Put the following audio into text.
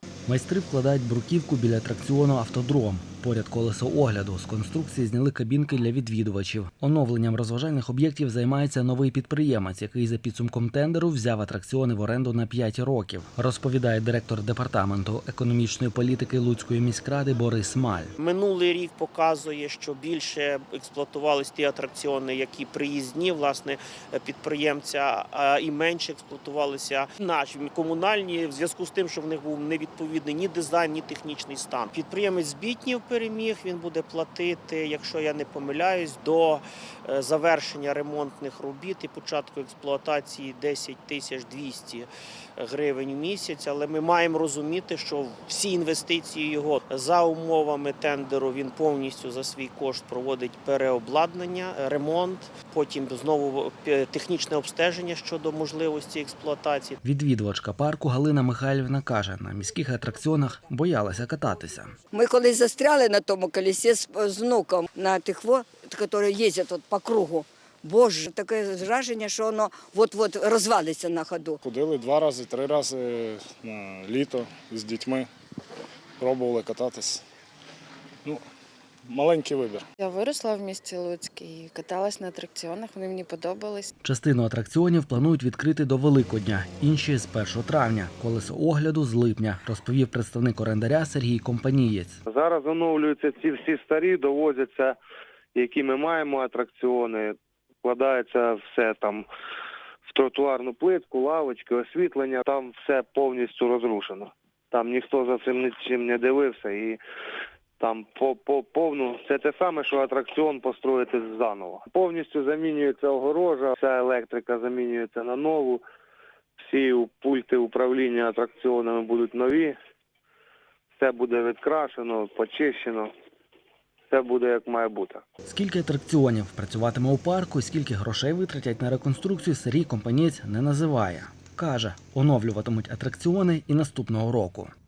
Майстри вкладають бруківку біля атракціону Автодром. Поряд колесо огляду з конструкції зняли кабінки для відвідувачів. Оновленням розважальних об'єктів займається новий підприємець, який за підсумком тендеру взяв атракціони в оренду на 5 років. Розповідає директор департаменту економічної політики Луцької міськради Борис Маль. Минулий рік показує, що більше експлуатувалися ті атракціони, які приїзні власне підприємця, і менше експлуатувалися наші комунальні в зв'язку з тим, що в них був невідповідний ні дизайн, ні технічний стан. Підприємець збітнів переміг. Він буде платити, якщо я не помиляюсь, до е, завершення ремонтних робіт і початку експлуатації 10 тисяч 200 гривень в місяць. Але ми маємо розуміти, що всі інвестиції його за умовами тендеру він повністю за свій кошт проводить переобладнання, ремонт, потім знову е, технічне обстеження щодо можливості експлуатації. Відвідувачка парку Галина Михайлівна каже, на міських атракціонах боялася кататися. Ми колись застряли на тому колесі з, з внуком на тих во, які їздять от по кругу. Боже, таке враження, що воно от-от розвалиться на ходу. Ходили два рази, три рази на літо з дітьми, пробували кататись. Ну, маленький вибір. Я виросла в місті Луцьк і каталась на атракціонах, вони мені подобались. Частину атракціонів планують відкрити до Великодня, інші з 1 травня. Колесо огляду з липня, розповів представник орендаря Сергій Компанієць. Зараз оновлюються ці всі старі, довозяться, які ми маємо атракціони, вкладається все там в тротуарну плитку, лавочки, освітлення. Там все повністю розрушено. Там ніхто за цим нічим не дивився і там по, по повну це те саме, що атракціон построїти заново. Повністю замінюється огорожа, вся електрика замінюється на нову. Всі пульти управління атракціонами будуть нові все буде відкрашено, почищено. Все буде як має бути. Скільки атракціонів працюватиме у парку, скільки грошей витратять на реконструкцію, Сергій Компанієць не називає. Каже, оновлюватимуть атракціони і наступного року.